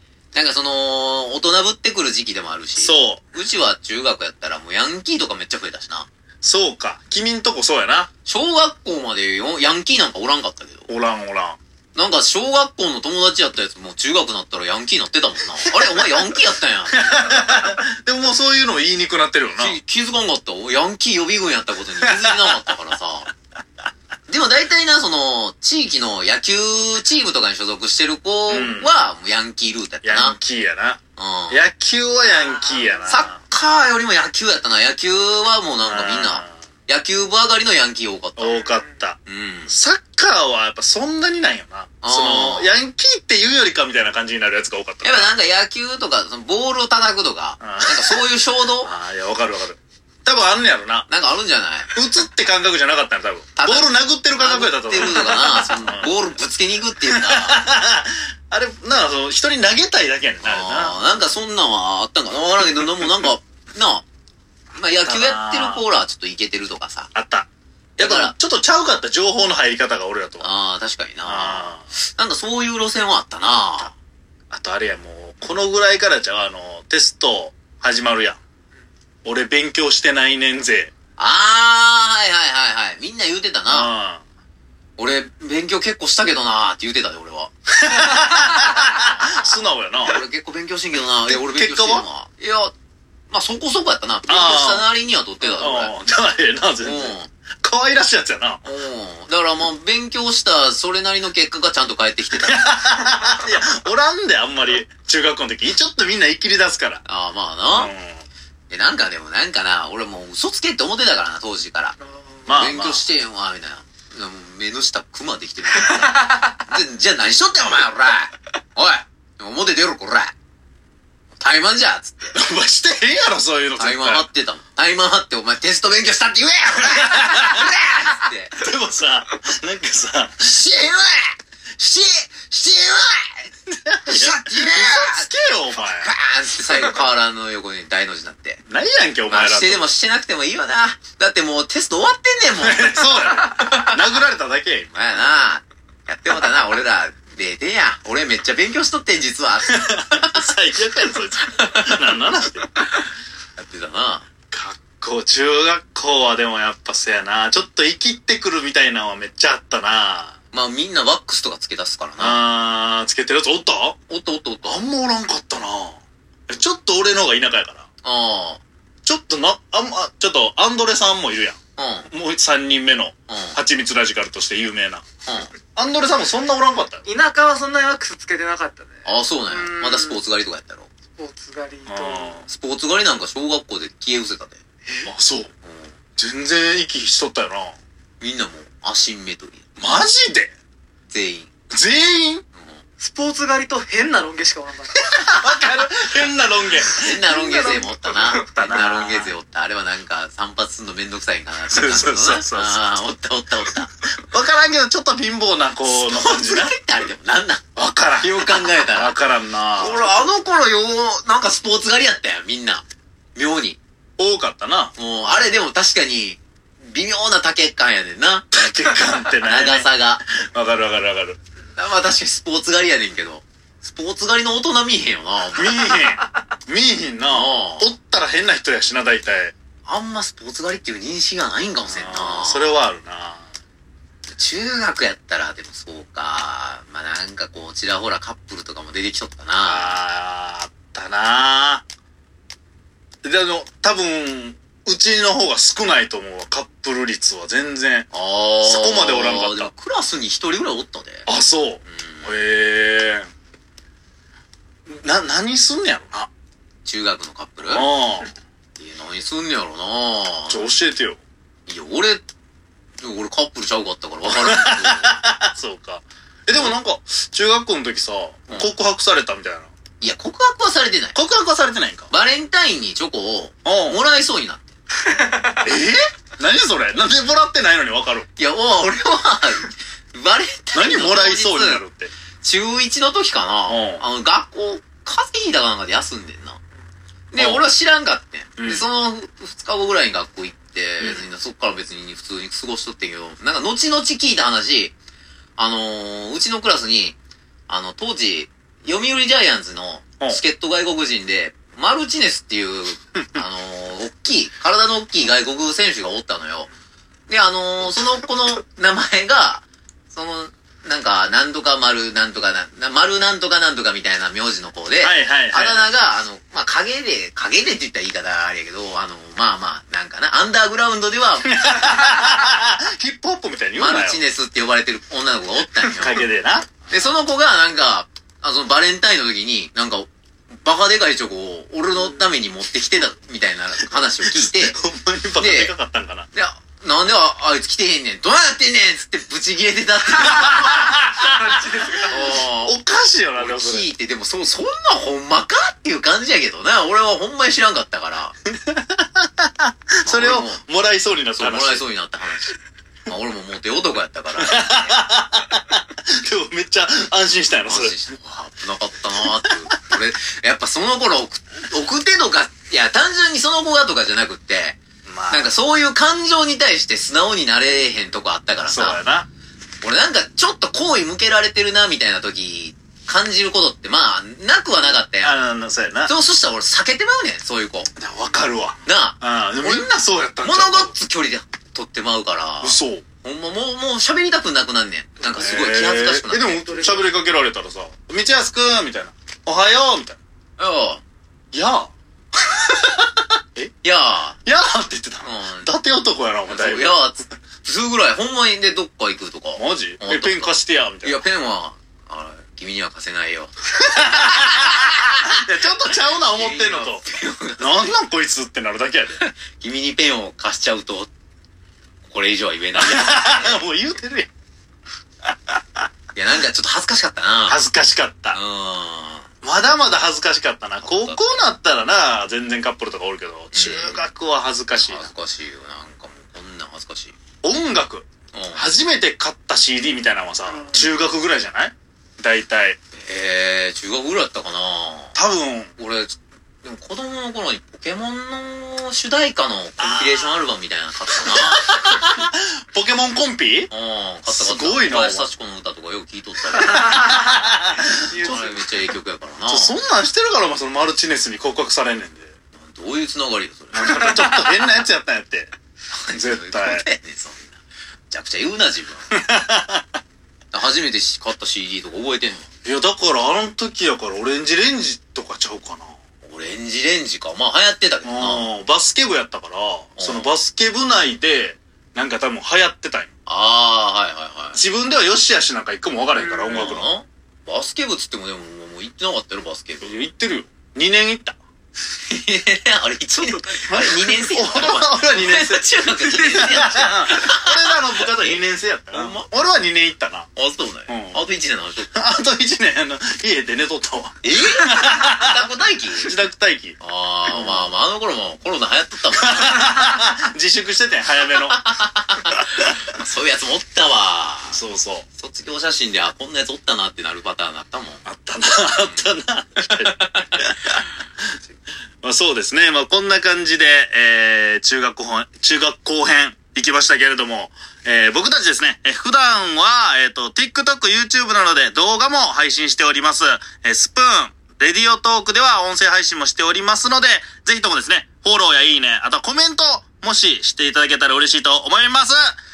なんかその、大人ぶってくる時期でもあるし。う。そう。うちは中学やったら、もうヤンキーとかめっちゃ増えたしな。そうか。君んとこそうやな。小学校までよヤンキーなんかおらんかったけど。おらんおらん。なんか小学校の友達やったやつもう中学になったらヤンキーになってたもんな。あれお前ヤンキーやったんや。でももうそういうの言いにくなってるよな。き気づかんかった。俺ヤンキー予備軍やったことに気づいてなかったからさ。でも大体な、その、地域の野球チームとかに所属してる子は、もうヤンキールートやったヤなン。キーやな。うん。野球はヤンキーやな。サッカーよりも野球やったな。野球はもうなんかみんな、あ野球部上がりのヤンキー多かった。うん。ー多かった。サッカーはやっぱそんなにないよな。あーその、ヤンキーって言うよりかみたいな感じになるやつが多かったやっぱなんか野球とか、そのボールを叩くとか、うんなんかそういう衝動ああ、いや、わかるわかる。多分あんねやろな。なんかあるんじゃない打つって感覚じゃなかったんや、多分。多分ボール殴ってる感覚やったと思ってうる。のかなそのボールぶつけに行くっていうか。あ あれ、なあ、その、人に投げたいだけやねんな、あれな。あー、なんかそんなんはあったんかなわからんけど、でもなん か、なあ、まあ野球やってる子らはちょっといけてるとかさ。あった。やっだからぱ、ちょっとちゃうかった情報の入り方が俺らと。ああ、確かにな。あなんかそういう路線はあったな。あ。あとあれや、もう、このぐらいからじゃあ、あの、テスト始まるやん。俺勉強してない年勢。ああ、はいはいはいはい。みんな言うてたな。あ俺、勉強結構したけどなーって言うてたで、俺は。あ。素直やな。俺結構勉強してんけど なー。いけや、俺勉強してる結ないや、まあそこそこやったな。勉強したなりには取ってたで、俺。うん。じゃあ、ええな、全う然。ん。可愛らしいやつやな。うん。だからまあ、勉強した、それなりの結果がちゃんと返って きてた。いや、おらんで、あんまり。中学校の時。ちょっとみんな生きり出すから。ああ、まあうな。んえ、なんかでもなんかな、俺もう嘘つけって思ってたからな、当時から。まあ、勉まあ強、してんわ、みたいな。でも目の下、クマできてる からさでじゃあ何しとってんお前、おらおい表出ろ、こら怠慢じゃつって。お前 してへんやろ、そういうの絶怠対。慢張ってたもん。怠慢張って、お前テスト勉強したって言えやほらほらつって。でもさ、なんかさ、しろいし、しろいしゃって言えや嘘つけよ、お前。バーンって最後、河原の横に大の字になって。何やんけ、おま前あ、らと。してでもしてなくてもいいよな。だってもうテスト終わってんねんも ん。そうだよ。殴られただけや、まやな。やってもたな、俺ら。0点や。俺めっちゃ勉強しとってん、実は。今。最悪やん、そいつ。なんなんして。やってたな。学校、中学校はでもやっぱせやな。ちょっと生きってくるみたいなのはめっちゃあったな。まあみんなワックスとかつけ出すからな。あー、つけてるやつおったおっとおっとおっと。あんまおらんかったな。えちょっと俺の方が田舎やから。あちょっとな、あんま、ちょっとアンドレさんもいるやん。あ。うん。もう3人目の、うん。蜂蜜ラジカルとして有名な。うアンドレさんもそんなおらんかったよ。田舎はそんなにワックスつけてなかったねん。ああ、そうなんうや。んまだスポーツ狩りとかやったろ。スポーツ狩りとあスポーツ狩りなんか小学校で消え失せたで。ーあ、そう。全然息しとったよな。みんなもうアシンメトリー。マジで全員。全員わスポーツ狩りと変なロン毛しかおらんかったかる変な論言。変なロン毛勢もおったな。おった変ななロン毛勢おった。あれはなんか散髪すんのめんどくさいんかなってそうそうそうそうああ、おったおったおった。わからんけど、ちょっと貧乏な子のスポー感じツな狩。りってあれでもなんなん わからん。よう考えたらわ。からんな。俺、あの頃よう、なんかスポーツ狩りやったよ、みんな。妙に。多かった な。もう、あれでも確かに、微妙な竹感やねんな。竹感ってない、長さが。わかるわかるわかる。まあ確かにスポーツ狩りやねんけど、スポーツ狩りの大人見えへんよな。見えへん。見えへんな。ああおったら変な人やしな、大体。あんまスポーツ狩りっていう認識がないんかもしれんな。それはあるな。中学やったら、でもそうか。まあなんかこう、ちらほらカップルとかも出てきとったな。あーあったなで、あの、多分、うちの方が少ないと思うわ。カップル率は全然。あーそこまでおらんかったでもクラスに一人ぐらいおったで。あ、そう。へうんえ。な、何すんねやろな。中学のカップルいやああ。何すんねやろな。ちょ、教えてよ。いや、俺、俺カップルちゃうかったから分からんあ、そうか。え、でもなんか、中学校の時さうん、告白されたみたいな。 けど。いや、告白はされてない。告白はされてないんか。バレンタインにチョコをうん。もらいそうになって。えー何それなんでもらってないのにわかるいや、もう俺は、バレンタイン何の当日もらいそうになるって。中1の時かな、うんあの、学校、風邪ひいたかなんかで休んでんな。で、うん俺は知らんかってん。うんで、その2日後ぐらいに学校行って、うん別にそっから別に普通に過ごしとってんけど、なんか後々聞いた話、あのーうちのクラスに、あの、当時、読売ジャイアンツのうん助っ人外国人で、マルチネスっ ていう、あのー大きい、体の大きい外国選手がおったのよ。で、あのーその子の名前が、その、なんか、なんとか丸なんとかなん、な丸なんとかなんとかみたいな名字の子で、はいはいあだはい。名が、あの、まあ、影で、影でって言ったら言い方あれやけど、あの、まあまあ、なんかな、アンダーグラウンドで は、ヒップホップみたいに言うマなルよ。チネスって呼ばれてる女の子がおったんよ。 陰でな。で、その子が、なんか、あそのバレンタインの時に、なんか、バカでかいチョコを俺のために持ってきてたみたいな話を聞い て、ほんまにバカでかかったんかな。で、なんでああいつ来てへんねん、どうなってんねんっつってブチ切れてたって。おーおかしいよな、でもそれ。聞いて、でもそ、そんなほんまかっていう感じやけどな。俺はほんまに知らんかったから。 それをまあ俺ももらいそうになったそう、話。もらいそうになった話。まあ俺もモテ男やったから、でもめっちゃ安心したんやろ、そ安れ。心して、うわ危なかったなーっていう。俺、やっぱその頃、奥奥手とか、いや、単純にその子がとかじゃなくって、まなんかそういう感情に対して素直になれへんとこあったからそうやさ、な。俺なんかちょっと好意向けられてるなみたいな時、感じることってまあ、なくはなかったやん。あの、そうやな。そうそしたら俺避けてまうねん、そういう子。わかるわ。なあ。うん。でもみんなそうやったんもちのゃうごっつ距離で取ってまうから、嘘。ほんまもう、もう喋りたくなくなんねん。なんかすごい気恥ずかしくなえって。ーえ、でも喋りかけられたらさ、道安くんみたいな。おはようみたいな。よやあ。ういやいやーって言ってた。うん伊達男やな、お前、だいー、ぶ。いやー、つ、つうぐらい、ほんまにでどっか行くとか。マジうんえ、ペン貸してや、みたいいな。や、ペンは、あ君には貸せないよ。いやちょっとちゃうな、思ってんのと。 なんなんこいつってなるだけやで。 君にペンを貸しちゃうと、これ以上は言えない よ。もう言うてるやん。いや、なんかちょっと恥ずかしかったな。恥ずかしかった。うまだまだ恥ずかしかったな。高校なったらな、全然カップルとかおるけど、中学は恥ずかしいな恥。ずかしいよ。なんかもう、こんなん恥ずかしい。音楽、うん。初めて買った CD みたいなのはさう、ん中学ぐらいじゃない大体。えー、中学ぐらいだったかな多分、俺、でも子供の頃にポケモンの主題歌のコンピレーションアルバムみたいなの買ったな。ポケモンコンピ うん、買った買った。すごいな小林幸子の歌とかよく聴いとったから。あれめっちゃええ曲やからな。ちょそんなんしてるから、お前そのマルチネスに告白されんねんで。どういうつながりよ、それ。なんかちょっと変なやつやったんや って。絶対何やねんそんな。めちゃくちゃ言うな、自分。初めてし買った CD とか覚えてんいや、だからあの時やからオレンジレンジとかちゃうかな。のオレンジレンジか。まあ流行ってたけどな。うんバスケ部やったから、そのバスケ部内で、なんか多分流行ってたんよあー、はいはいはい。自分ではよしあしなんか一個も分からへんから、うん音楽の。バスケ部っつってもでも、もうもう行ってなかったよ、バスケ部。いや行ってるよ。2年行った。 あれ、一年、あれ、二年生やった俺は2年生。 中学2年生 やっ俺らの部活は2年生やったなほんま俺は2年行ったな。た。あ、そうだよう。んあと1年の話。あと1年、あの、家で寝とったわ。 え自宅待機自宅待機。ああ、まあまあ、あの頃もコロナ流行っとったもんな。自粛しててん、早めの。 そういうやつもおったわ。そうそう。卒業写真で、あ、こんなやつおったなってなるパターンだったもん。あったな、あったな。まあそうですね。まあこんな感じで、えー、中学後編、中学後編行きましたけれども、えー、僕たちですね、えー普段は、えっ、と、TikTok、YouTube などで動画も配信しております。えースプーン、レディオトークでは音声配信もしておりますので、ぜひともですね、フォローやいいね、あとコメント、もししていただけたら嬉しいと思います。